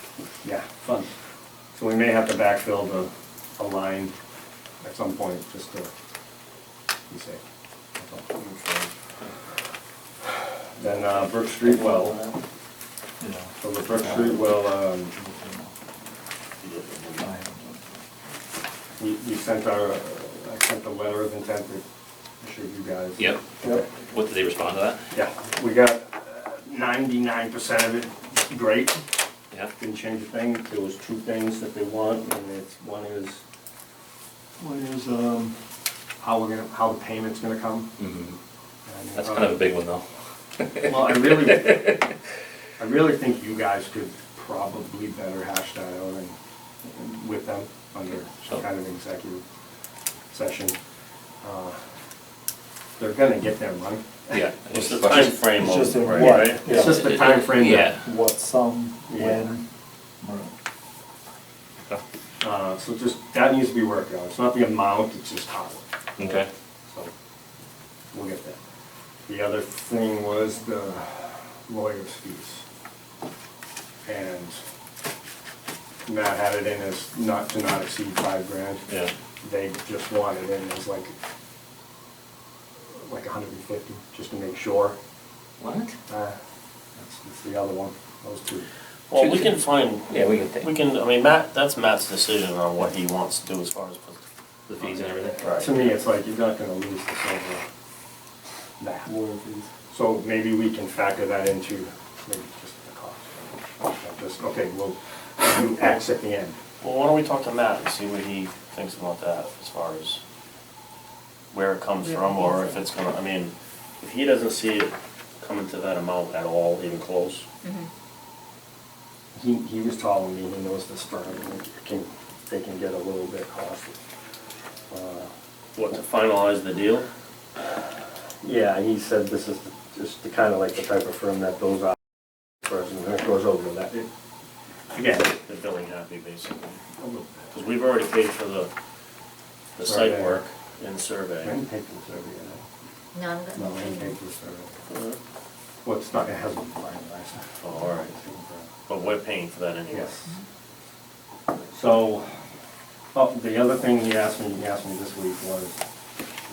Yeah, fund. so we may have to backfill the, a line at some point, just to be safe. That's all. Then uh, Brook Street well, so the Brook Street well, um, we, we sent our, uh, I sent the letter of intent to issue you guys. Yep. Yep. What, did they respond to that? Yeah, we got ninety-nine percent of it, great. Yeah? Didn't change a thing, there was two things that they want, and it's, one is, one is, um, how we're gonna, how the payment's gonna come. And, That's uh, kind of a big one though. Well, I really, I really think you guys could probably better hash that out and, and with them under some kind of executive session. Uh, They're gonna get their money. Yeah. It's It's- the time frame It's just of, a right, what, right? It's yeah. just the time frame. Yeah. What, some, when, Uh, so just, that needs to be worked out, it's not the amount, it's just how. Okay. So, we'll get that. The other thing was the lawyer's fees. And Matt had it in as not to not exceed five grand. Yeah. They just wanted it in as like, like hundred and fifty, just to make sure. What? Uh, That's, that's the other one, those two. Well, we can find, Yeah, we can we take can, I mean, Matt, that's Matt's decision on what he wants to do as far as. the fees and everything. To me, it's like, you're not gonna lose this over that. lawyer fees. So maybe we can factor that into maybe just the cost. Just, okay, we'll do X at the end. Well, why don't we talk to Matt and see what he thinks about that as far as where it comes from or if it's gonna, I mean, if he doesn't see it coming to that amount at all, even close. He, he was telling me, he knows this firm, and it can, they can get a little bit costly. Uh, What, to finalize the deal? Yeah, and he said this is the- just the kind of like the type of firm that bills out first and then it goes over that. Again, the billing happy basically, A little because we've already paid for the, the site Survey. work and bit. I survey. didn't pay for the survey, I No, I'm know. No, I didn't pay good. for the survey. Well, it's not, it hasn't been finalized. Oh, all right. But we're paying for that anyway. Yes. So, oh, the other thing he asked me, he asked me this week was,